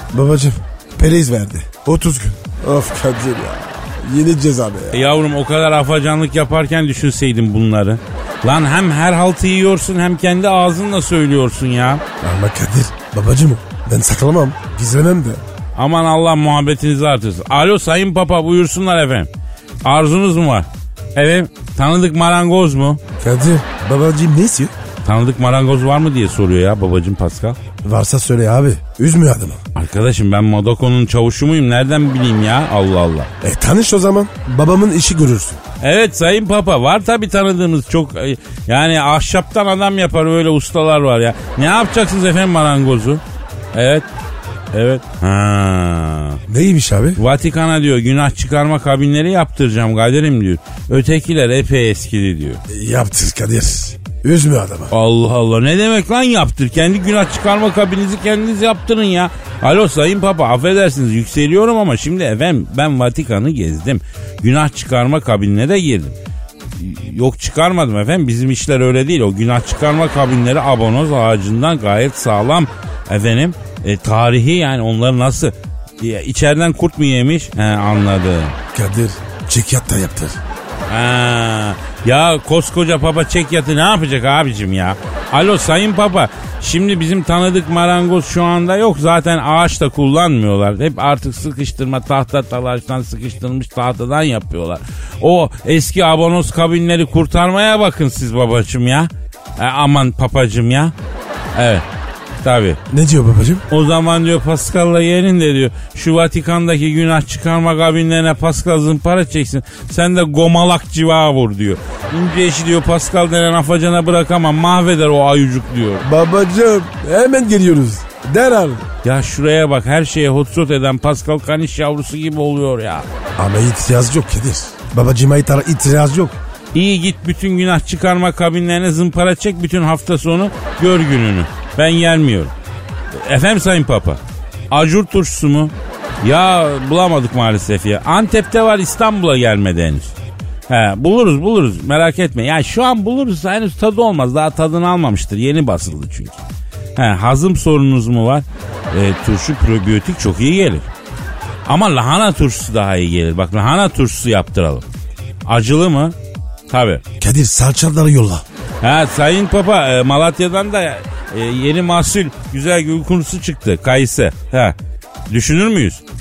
Babacım Pereyiz verdi. 30 gün. Of Kadir ya. Yeni ceza be E ya. Yavrum o kadar afacanlık yaparken düşünseydin bunları. Lan hem her haltı yiyorsun hem kendi ağzınla söylüyorsun ya. Ama Kadir babacım ben saklamam. Gizlemem de. Aman Allah muhabbetinizi artırsın. Alo sayın papa buyursunlar efendim. Arzunuz mu var? Evet tanıdık marangoz mu? Kadir babacım ne istiyor? Tanıdık marangoz var mı diye soruyor ya babacım Pascal. Varsa söyle abi. Üzmüyor adamı. Arkadaşım ben Madoko'nun çavuşu muyum nereden bileyim ya Allah Allah. E tanış o zaman. Babamın işi görürsün. Evet Sayın Papa var tabi tanıdığımız çok e, yani ahşaptan adam yapar öyle ustalar var ya. Ne yapacaksınız efendim marangozu? Evet. Evet. Ha. Neymiş abi? Vatikan'a diyor günah çıkarma kabinleri yaptıracağım Kadir'im diyor. Ötekiler epey eskidi diyor. E, Yaptır Kadir. Üzmüyor adamı. Allah Allah ne demek lan yaptır. Kendi günah çıkarma kabinizi kendiniz yaptırın ya. Alo Sayın Papa affedersiniz yükseliyorum ama şimdi efendim ben Vatikan'ı gezdim. Günah çıkarma kabinine de girdim. Yok çıkarmadım efendim bizim işler öyle değil. O günah çıkarma kabinleri abonoz ağacından gayet sağlam efendim. E, tarihi yani onları nasıl e, içeriden kurt mu yemiş? He anladım. Kadir çekyat da yaptır. Ha, ya koskoca papa çek yatı ne yapacak abicim ya? Alo sayın papa şimdi bizim tanıdık marangoz şu anda yok zaten ağaç da kullanmıyorlar. Hep artık sıkıştırma tahta talaştan sıkıştırılmış tahtadan yapıyorlar. O eski abonos kabinleri kurtarmaya bakın siz babacım ya. E, aman papacım ya. Evet tabii. Ne diyor babacığım? O zaman diyor Pascal'la yerin de diyor şu Vatikan'daki günah çıkarma kabinlerine Pascal zımpara çeksin. Sen de gomalak civa vur diyor. İnce işi diyor Pascal denen afacana bırakamam mahveder o ayucuk diyor. Babacığım hemen geliyoruz. Derhal. Ya şuraya bak her şeye hotsot eden Pascal kaniş yavrusu gibi oluyor ya. Ama itiraz yok Kadir. Babacığıma itiraz- itiraz yok. İyi git bütün günah çıkarma kabinlerine zımpara çek bütün hafta sonu gör gününü. Ben yermiyorum. Efendim Sayın Papa. Acur turşusu mu? Ya bulamadık maalesef ya. Antep'te var İstanbul'a gelmedi henüz. He, buluruz buluruz merak etme. Ya şu an buluruz henüz tadı olmaz. Daha tadını almamıştır. Yeni basıldı çünkü. He, hazım sorununuz mu var? E, turşu probiyotik çok iyi gelir. Ama lahana turşusu daha iyi gelir. Bak lahana turşusu yaptıralım. Acılı mı? Tabii. Kadir salçaları yolla. Ha Sayın Papa e, Malatya'dan da e, yeni mahsul güzel gül kurusu çıktı. Kayısı. Ha. Düşünür müyüz?